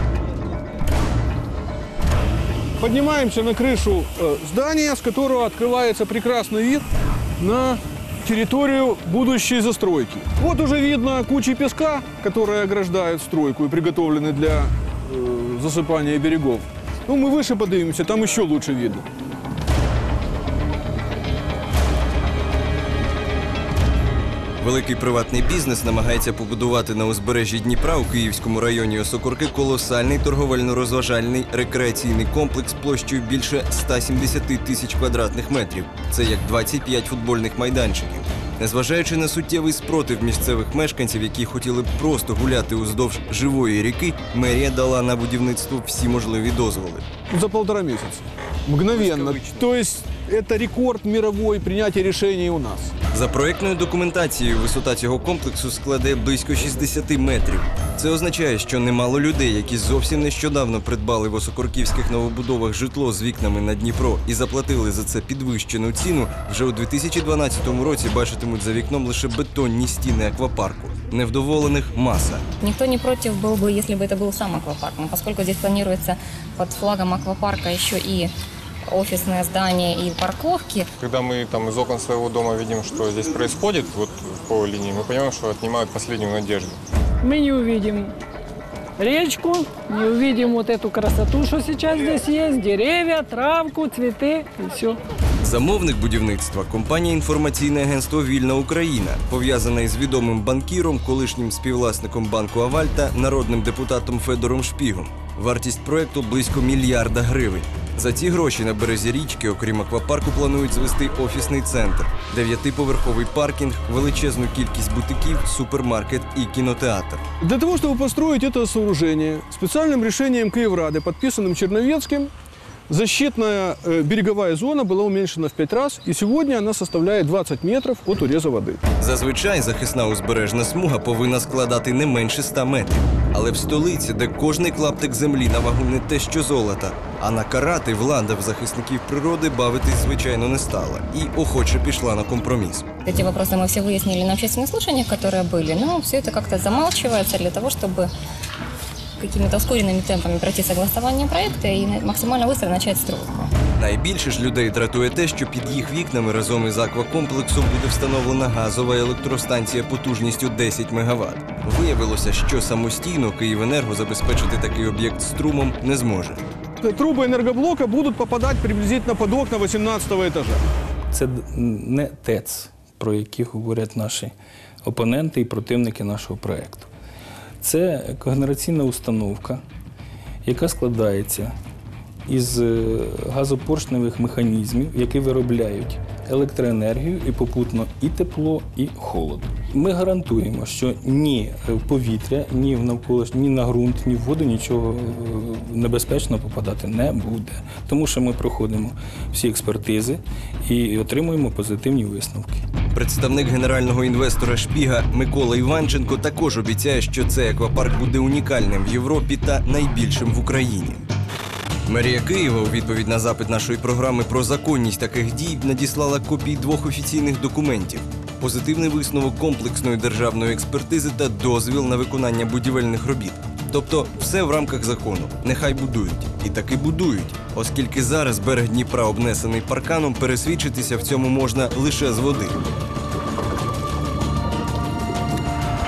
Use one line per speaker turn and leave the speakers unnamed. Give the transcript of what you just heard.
Поднимаемся на кришу э, здання, з которого відкривається прекрасний вид на территорию будущей застройки. Вот уже видно кучи песка, которые ограждают стройку и приготовлены для э, засыпания берегов. Ну, мы выше поднимемся, там еще лучше видно.
Великий приватний бізнес намагається побудувати на узбережжі Дніпра у Київському районі Осокорки колосальний торговельно-розважальний рекреаційний комплекс площею більше 170 тисяч квадратних метрів. Це як 25 футбольних майданчиків. Незважаючи на суттєвий спротив місцевих мешканців, які хотіли б просто гуляти уздовж живої ріки, мерія дала на будівництво всі можливі дозволи.
За полтора месяца. Мгновенно. То це рекорд мировой прийняття рішень у нас.
За проектною документацією, висота цього комплексу складе близько 60 метрів. Це означає, що немало людей, які зовсім нещодавно придбали в осокорківських новобудовах житло з вікнами на Дніпро і заплатили за це підвищену ціну, вже у 2012 році бачитимуть за вікном лише бетонні стіни аквапарку. Невдоволених маса.
ніхто не проти був би, если бы это был сам аквапарк. Но поскольку здесь під под флагом аквапарка еще і офисное здание и парковки.
Когда мы там из окон своего дома видим, что здесь происходит, вот по линии, мы понимаем, что отнимают последнюю надежду.
Мы не увидим речку, не увидим вот эту красоту, что сейчас здесь есть, деревья, травку, цветы и все.
Замовник будівництва компанія інформаційне агентство Вільна Україна, пов'язана із відомим банкіром, колишнім співвласником банку Авальта, народним депутатом Федором Шпігом. Вартість проекту близько мільярда гривень. За ці гроші на березі річки, окрім аквапарку, планують звести офісний центр, дев'ятиповерховий паркінг, величезну кількість бутиків, супермаркет і кінотеатр.
Для того, щоб построїти это сооружение, специальным решением Киеврады, подписанным Черновецким, защитная е, береговая зона була уменьшена в 5 раз, і сьогодні вона составляет 20 метрів от уреза воды.
Зазвичай захисна узбережна смуга повинна складати не менше 100 метрів. Але в столиці, де кожний клаптик землі на вагу не те, що золота, а на карати влада в захисників природи бавитись, звичайно, не стала і охоче пішла на компроміс.
Ці питання ми всі вияснили на общественных слушаннях, які були. Ну, все це як-то замалчивается для того, щоб якими то ускоренными темпами пройти согласование проекта и максимально быстро начать строку.
Найбільше ж людей дратує те, що під їх вікнами разом із аквакомплексу буде встановлена газова електростанція потужністю 10 МВт. Виявилося, що самостійно Київенерго забезпечити такий об'єкт струмом не зможе.
Труби енергоблока будуть попадати приблизно під окна 18-го етажа.
Це не ТЕЦ, про які говорять наші опоненти і противники нашого проєкту. Це когенераційна установка, яка складається із е, газопоршневих механізмів, які виробляють електроенергію і попутно і тепло, і холод. Ми гарантуємо, що ні в повітря, ні в навколишнє, ні на ґрунт, ні в воду нічого е, небезпечно попадати не буде. Тому що ми проходимо всі експертизи і отримуємо позитивні висновки.
Представник генерального інвестора Шпіга Микола Іванченко також обіцяє, що цей аквапарк буде унікальним в Європі та найбільшим в Україні. Мерія Києва у відповідь на запит нашої програми про законність таких дій надіслала копії двох офіційних документів: позитивний висновок комплексної державної експертизи та дозвіл на виконання будівельних робіт. Тобто все в рамках закону. Нехай будують. І таки будують, оскільки зараз берег Дніпра обнесений парканом, пересвідчитися в цьому можна лише з води.